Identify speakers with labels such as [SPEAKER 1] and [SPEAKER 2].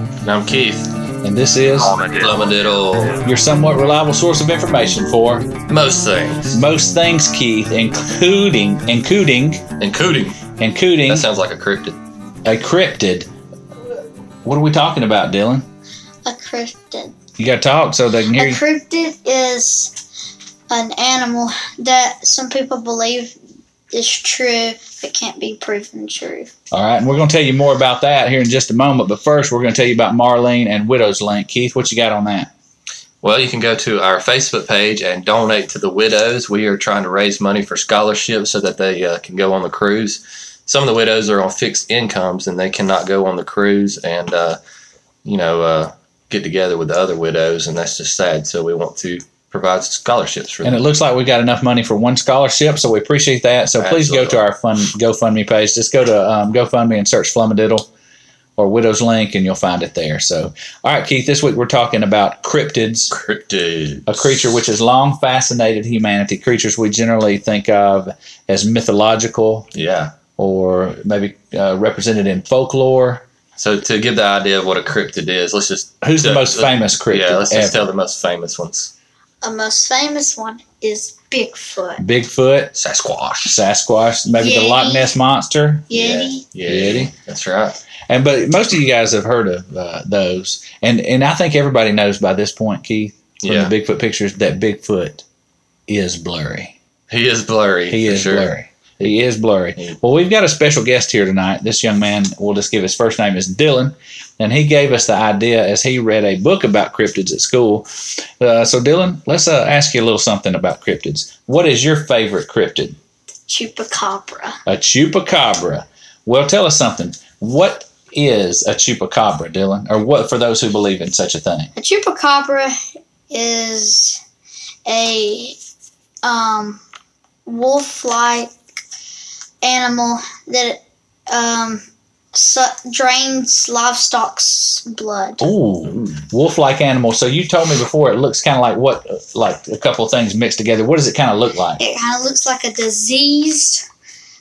[SPEAKER 1] And I'm Keith.
[SPEAKER 2] and this is
[SPEAKER 1] Loving it all.
[SPEAKER 2] your somewhat reliable source of information for
[SPEAKER 1] Most things.
[SPEAKER 2] most things, Keith, including including
[SPEAKER 1] Including.
[SPEAKER 2] including
[SPEAKER 1] That sounds like a cryptid.
[SPEAKER 2] a cryptid. What are we talking about, Dylan?
[SPEAKER 3] A cryptid.
[SPEAKER 2] You got to talk so they can hear
[SPEAKER 3] A
[SPEAKER 2] you.
[SPEAKER 3] cryptid is an animal that some people believe is true but can't be proven true.
[SPEAKER 2] All right, and we're going to tell you more about that here in just a moment. But first, we're going to tell you about Marlene and Widow's Link. Keith, what you got on that?
[SPEAKER 1] Well, you can go to our Facebook page and donate to the widows. We are trying to raise money for scholarships so that they uh, can go on the cruise. Some of the widows are on fixed incomes and they cannot go on the cruise and, uh, you know, uh, get together with the other widows, and that's just sad. So we want to provide scholarships for
[SPEAKER 2] And
[SPEAKER 1] them.
[SPEAKER 2] it looks like we got enough money for one scholarship, so we appreciate that. So please go to
[SPEAKER 1] Absolutely.
[SPEAKER 2] our fun GoFundMe page. Just go to um, GoFundMe and search Flummadiddle or Widow's Link, and you'll find it there. So, all right, Keith, this week we're talking about cryptids,
[SPEAKER 1] Cryptids.
[SPEAKER 2] a creature which has long fascinated humanity. Creatures we generally think of as mythological
[SPEAKER 1] Yeah.
[SPEAKER 2] or maybe uh, represented in folklore.
[SPEAKER 1] So to give the idea of what a cryptid is, let's just
[SPEAKER 2] Who's the most
[SPEAKER 1] let's-
[SPEAKER 2] famous cryptid
[SPEAKER 1] Yeah, let's just
[SPEAKER 2] ever?
[SPEAKER 1] tell the most famous ones.
[SPEAKER 3] A most famous one is Bigfoot.
[SPEAKER 2] Bigfoot,
[SPEAKER 1] Sasquatch.
[SPEAKER 2] Sasquatch, maybe the
[SPEAKER 3] Yeti.
[SPEAKER 2] Loch Ness monster.
[SPEAKER 3] Yeti.
[SPEAKER 1] Yeah,
[SPEAKER 2] Yeti.
[SPEAKER 1] That's right.
[SPEAKER 2] And but most of you guys have heard of uh, those, and and I think everybody knows by this point, Keith, from
[SPEAKER 1] Yeah.
[SPEAKER 2] the Bigfoot pictures, that Bigfoot is blurry.
[SPEAKER 1] He is blurry.
[SPEAKER 2] He
[SPEAKER 1] for
[SPEAKER 2] is
[SPEAKER 1] sure.
[SPEAKER 2] blurry. He is
[SPEAKER 1] He-
[SPEAKER 2] blurry. Well, we've got a special guest here tonight. This young man, we'll just give his first name is Dylan, and he gave us the idea as he read a book about cryptids at school. Uh, so, Dylan, let's uh, ask you a little something about cryptids. What is your favorite cryptid?
[SPEAKER 3] Chupacabra.
[SPEAKER 2] A chupacabra. Well, tell us something. What is a chupacabra, Dylan? Or what for those who believe in such a thing?
[SPEAKER 3] A chupacabra is a um, wolf-like animal that um, su- drains livestock's blood.
[SPEAKER 2] Ooh, wolf-like animal. So you told me before it looks kind of like what, like a couple of things mixed together. What does it kind of look like?
[SPEAKER 3] It kind of looks like a diseased